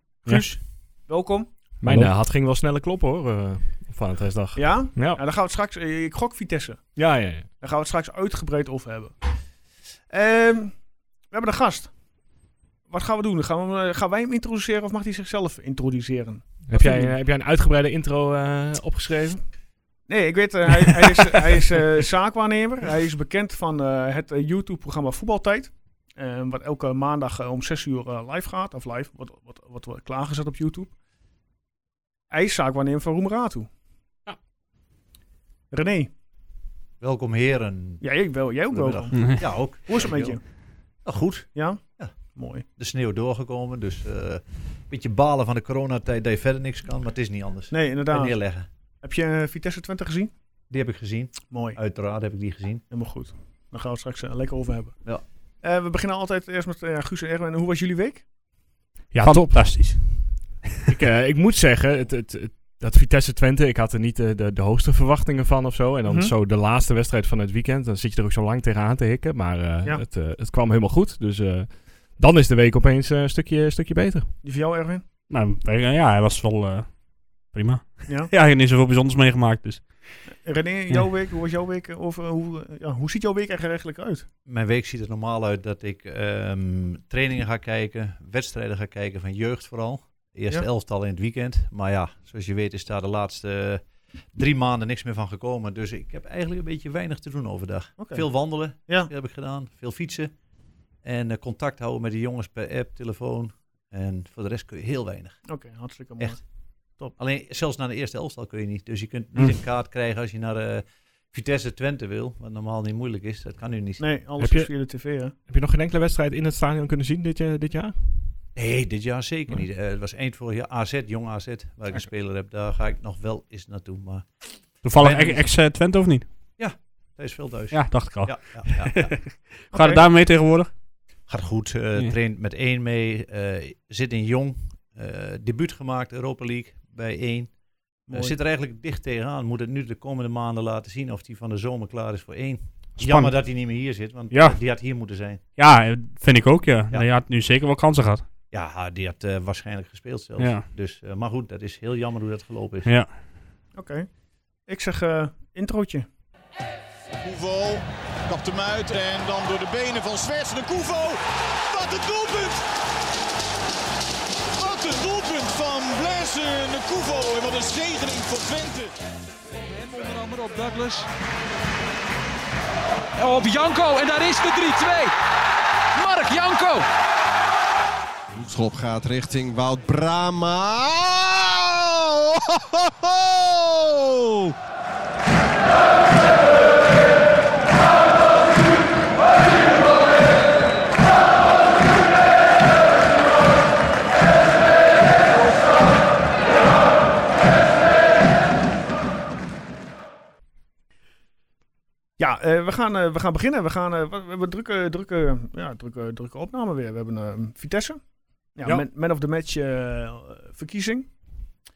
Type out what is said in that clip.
Ja. Guus, welkom. Mijn Hallo. eh, hart ging wel sneller kloppen hoor, eh, op Valentijnsdag. Ja, Ja? ja, ja, dan gaan we het straks... eh, Ik gok Vitesse. ja. ja. Daar gaan we het straks uitgebreid over hebben. Ehm, we hebben een gast. Wat gaan we doen? Gaan, we, hem, eh, gaan wij hem introduceren of mag hij zichzelf introduceren? Heb, jij, eh, heb jij een uitgebreide intro eh, opgeschreven? Nee, ik weet, eh, hij, hij is, hij is eh, zaakwaarnemer. Hij is bekend van eh, het eh, YouTube-programma Voetbaltijd. Ehm, wat elke maandag eh, om 6 uur eh, live gaat. Of live, wat, wat, wat wordt klaargezet op YouTube. Hij is zaakwaarnemer van Roemeratu. Ja. René, Welkom heren. jij, wel, jij ook wel. Goedemiddag. Ja, ook. Hoe is het met je? Nou, goed, Ja? Ja. Mooi. de sneeuw doorgekomen, dus eh, een beetje balen van de coronatijd dat je verder niks kan, maar het is niet anders. Nee, En inderdaad. neerleggen. Heb je eh, Vitesse 20 gezien? Die heb ik gezien, Mooi, uiteraard heb ik die gezien. helemaal goed. Dan gaan we het straks eh, lekker over hebben. Ja. Eh, we beginnen altijd eerst met eh, Guus en Erwin. Hoe was jullie week? Ja, top. Fantastisch. Ik, eh, ik moet zeggen, het, het, het- dat Vitesse Twente, ik had er niet eh, de, de hoogste verwachtingen van of zo. En dan Mhm. zo de laatste wedstrijd van het weekend, dan zit je er ook zo lang tegenaan te hikken. Maar eh, Ja. het, eh, het kwam helemaal goed, dus eh, dan is de week opeens eh, een stukje, een stukje beter. Die van jou, Erwin? Nou, eh, ja, hij was wel eh, prima. Ja. Ja, er is zoveel bijzonders meegemaakt, dus. René, jouw week? Hoe was jouw week? eh, Of eh, hoe, eh, ja, hoe ziet jouw week er eigenlijk uit? Mijn week ziet er normaal uit dat ik ehm, trainingen ga kijken, wedstrijden ga kijken van jeugd vooral. Eerste Ja. elftal in het weekend. Maar ja, zoals je weet is daar de laatste drie maanden niks meer van gekomen. Dus ik heb eigenlijk een beetje weinig te doen overdag. Oké. Veel wandelen Ja. heb ik gedaan, veel fietsen. En eh, contact houden met de jongens per app, telefoon. En voor de rest kun je heel weinig. Oké, hartstikke mooi. Echt. Top. Alleen zelfs naar de eerste elftal kun je niet. Dus je kunt niet Hm. een kaart krijgen als je naar eh, Vitesse Twente wil. Wat normaal niet moeilijk is, dat kan nu niet. Nee, alles Heb je- is via de tv, hè? Heb je nog geen enkele wedstrijd in het stadion kunnen zien dit, eh, dit jaar? Nee, dit jaar zeker Nee. niet. Eh, het was eind vorig jaar AZ, jong AZ, waar ik Oké. een speler heb. Daar ga ik nog wel eens naartoe, maar Toevallig Ben- ex-Twente of niet? daar is veel thuis. Ja, dacht ik al. ja, ja, ja, ja. Gaat Oké. het daarmee tegenwoordig? Gaat goed, eh, Ja. traint met één mee, eh, zit in jong. eh, debuut gemaakt, Europa League bij één. Eh, Mooi. zit er eigenlijk dicht tegenaan. Moet het nu de komende maanden laten zien of hij van de zomer klaar is voor één. Jammer Spannend. dat hij niet meer hier zit, want Ja. die had hier moeten zijn. Ja, eh, vind ik ook, ja. Nou, je Ja. had nu zeker wel kansen gehad. Ja, die had eh, waarschijnlijk gespeeld zelfs. Ja. Dus, eh, maar goed, dat is heel jammer hoe dat gelopen is. ja. Oké. Ik zeg eh, introotje. Koevo kapt hem uit en dan door de benen van Zwerts de Koevo. Wat een doelpunt! Wat een doelpunt van Blaise de Koevo en wat een zegening voor Twente. En onder andere op Douglas. Op Janko en daar is de 3-2. Mark Janko. Schop gaat richting Wout Brama. Ja, eh, we, gaan, eh, we gaan beginnen. We, gaan, eh, we, we hebben een drukke, drukke, ja, drukke, drukke opname weer. We hebben eh, Vitesse. Ja, Ja. Man, man of the match eh, verkiezing.